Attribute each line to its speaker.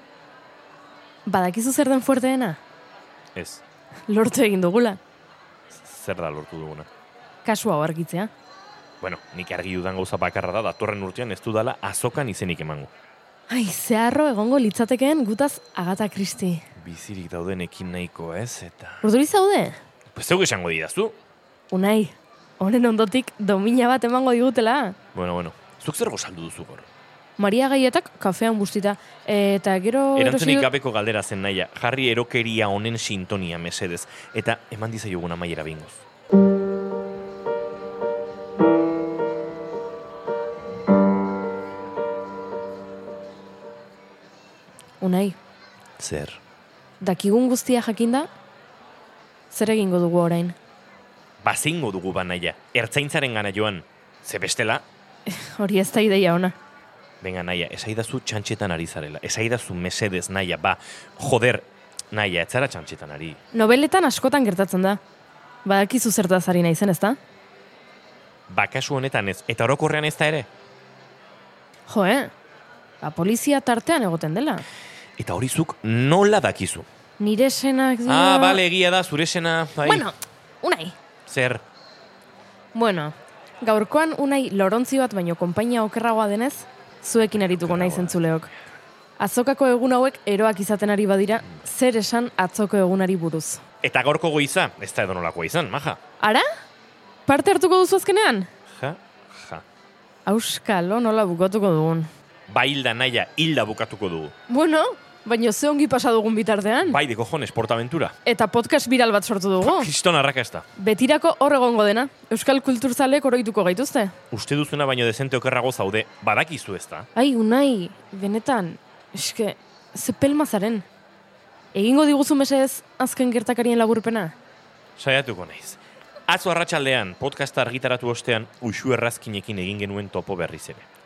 Speaker 1: Badakizu zer den fuerteena?
Speaker 2: Ez,
Speaker 1: Lortu egin dugula.
Speaker 2: zer da lortu duguna.
Speaker 1: Kasu hau argitzea.
Speaker 2: Bueno, nik argi dudan gauza bakarra da, datorren urtean ez dudala azokan izenik emango.
Speaker 1: Ai, zeharro egongo litzatekeen gutaz Agata Kristi.
Speaker 2: Bizirik dauden ekin nahiko ez, eta...
Speaker 1: Urduri zaude?
Speaker 2: Pues zeuk esango didazu.
Speaker 1: Unai, honen ondotik domina bat emango digutela.
Speaker 2: Bueno, bueno, zuk zer gozaldu duzu gor.
Speaker 1: Maria Gaietak kafean bustita. Eta gero...
Speaker 2: Erantzunik
Speaker 1: erosi-
Speaker 2: gabeko galdera zen naia, jarri erokeria honen sintonia mesedez, eta eman dizaiogun amaiera bingoz.
Speaker 1: Unai,
Speaker 2: Zer?
Speaker 1: dakigun guztia jakinda, zer egingo dugu orain?
Speaker 2: Bazingo dugu banaia, ertzaintzaren gana joan. Ze bestela,
Speaker 1: Hori ez da ideia ona.
Speaker 2: Benga, naia, esaidazu txantxetan ari zarela. Esaidazu mesedez, naia, ba, joder, naia, etzara txantxetan ari.
Speaker 1: Nobeletan askotan gertatzen da. Badakizu zertaz ari naizen, ezta?
Speaker 2: Ba, kasu honetan ez, eta orokorrean ez da ere.
Speaker 1: Jo, eh? Ba, polizia tartean egoten dela.
Speaker 2: Eta hori zuk nola dakizu.
Speaker 1: Nire senak dira...
Speaker 2: Ah, bale, egia da, zure sena, bai,
Speaker 1: Bueno, unai.
Speaker 2: zer,
Speaker 1: Bueno, gaurkoan unai lorontzi bat baino konpainia okerragoa denez, zuekin arituko naiz
Speaker 2: Okerragoa.
Speaker 1: entzuleok. Azokako egun hauek eroak izaten ari badira, zer esan atzoko egunari buruz.
Speaker 2: eta gorko goiza, ez da edonolakoa izan, maja.
Speaker 1: Ara? Parte hartuko duzu azkenean?
Speaker 2: Ja, ja.
Speaker 1: Auskalo nola bukotuko dugun.
Speaker 2: Ba, hilda, naia, hilda bukatuko dugu.
Speaker 1: Bueno, baino ze ongi pasa dugun bitartean.
Speaker 2: Bai, de cojones, portaventura.
Speaker 1: Eta podcast viral bat sortu dugu.
Speaker 2: Kriston arrakasta.
Speaker 1: Betirako hor egongo dena. Euskal kulturzalek oroituko gaituzte.
Speaker 2: Uste duzuna baino dezente okerrago zaude, badakizu ez da.
Speaker 1: Ai, unai, benetan, eske, ze pelma zaren. Egingo diguzu mesedez azken gertakarien laburpena?
Speaker 2: Saiatuko naiz. Atzo arratsaldean podcasta argitaratu ostean uxu errazkinekin egin genuen topo berriz ere.